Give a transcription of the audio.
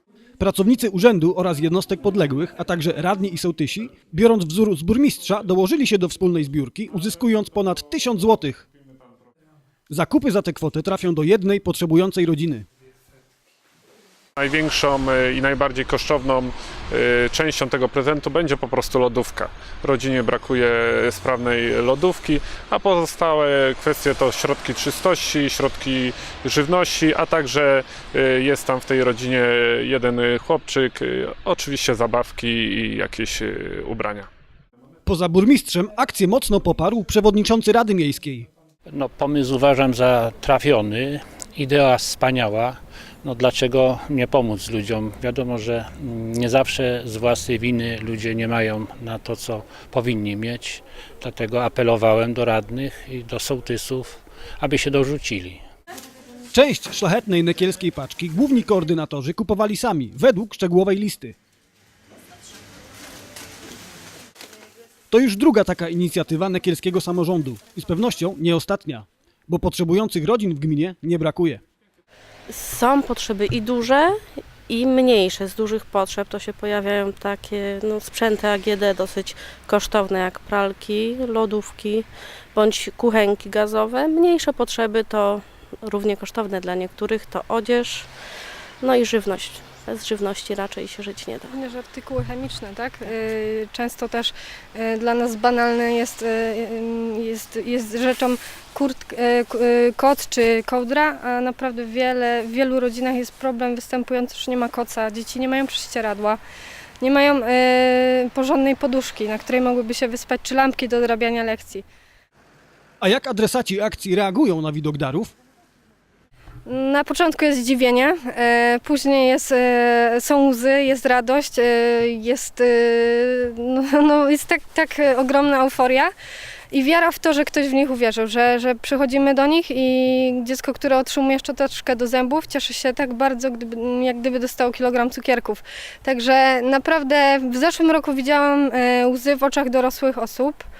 Pracownicy urzędu oraz jednostek podległych, a także radni i sołtysi, biorąc wzór z burmistrza, dołożyli się do wspólnej zbiórki, uzyskując ponad 1000 złotych. Zakupy za tę kwotę trafią do jednej potrzebującej rodziny. Największą e, i najbardziej kosztowną e, częścią tego prezentu będzie po prostu lodówka. Rodzinie brakuje sprawnej lodówki, a pozostałe kwestie to środki czystości, środki żywności, a także e, jest tam w tej rodzinie jeden chłopczyk, oczywiście zabawki i jakieś ubrania. Poza burmistrzem akcję mocno poparł przewodniczący Rady Miejskiej. No, pomysł uważam za trafiony, idea wspaniała. No, dlaczego nie pomóc ludziom? Wiadomo, że nie zawsze z własnej winy ludzie nie mają na to, co powinni mieć. Dlatego apelowałem do radnych i do sołtysów, aby się dorzucili. Część szlachetnej nekielskiej paczki główni koordynatorzy kupowali sami, według szczegółowej listy. To już druga taka inicjatywa nekielskiego samorządu i z pewnością nie ostatnia, bo potrzebujących rodzin w gminie nie brakuje. Są potrzeby i duże, i mniejsze. Z dużych potrzeb to się pojawiają takie no, sprzęty AGD dosyć kosztowne, jak pralki, lodówki bądź kuchenki gazowe. Mniejsze potrzeby to równie kosztowne dla niektórych to odzież, no i żywność. Bez żywności raczej się żyć nie da. Również artykuły chemiczne, tak? Y, Często też y, dla nas banalne jest, y, jest, jest rzeczą kurt, kot czy kołdra, a naprawdę wiele, w wielu rodzinach jest problem występujący, że nie ma koca, dzieci nie mają prześcieradła, nie mają y, porządnej poduszki, na której mogłyby się wyspać, czy lampki do odrabiania lekcji. A jak adresaci akcji reagują na widok darów? Na początku jest zdziwienie, e, później jest, e, są łzy, jest radość, e, jest, no, no, jest tak, tak ogromna euforia i wiara w to, że ktoś w nich uwierzył, że, że przychodzimy do nich i dziecko, które otrzymuje szczoteczkę do zębów, cieszy się tak bardzo, gdyby, jak gdyby dostało kilogram cukierków. Także naprawdę w zeszłym roku widziałam łzy w oczach dorosłych osób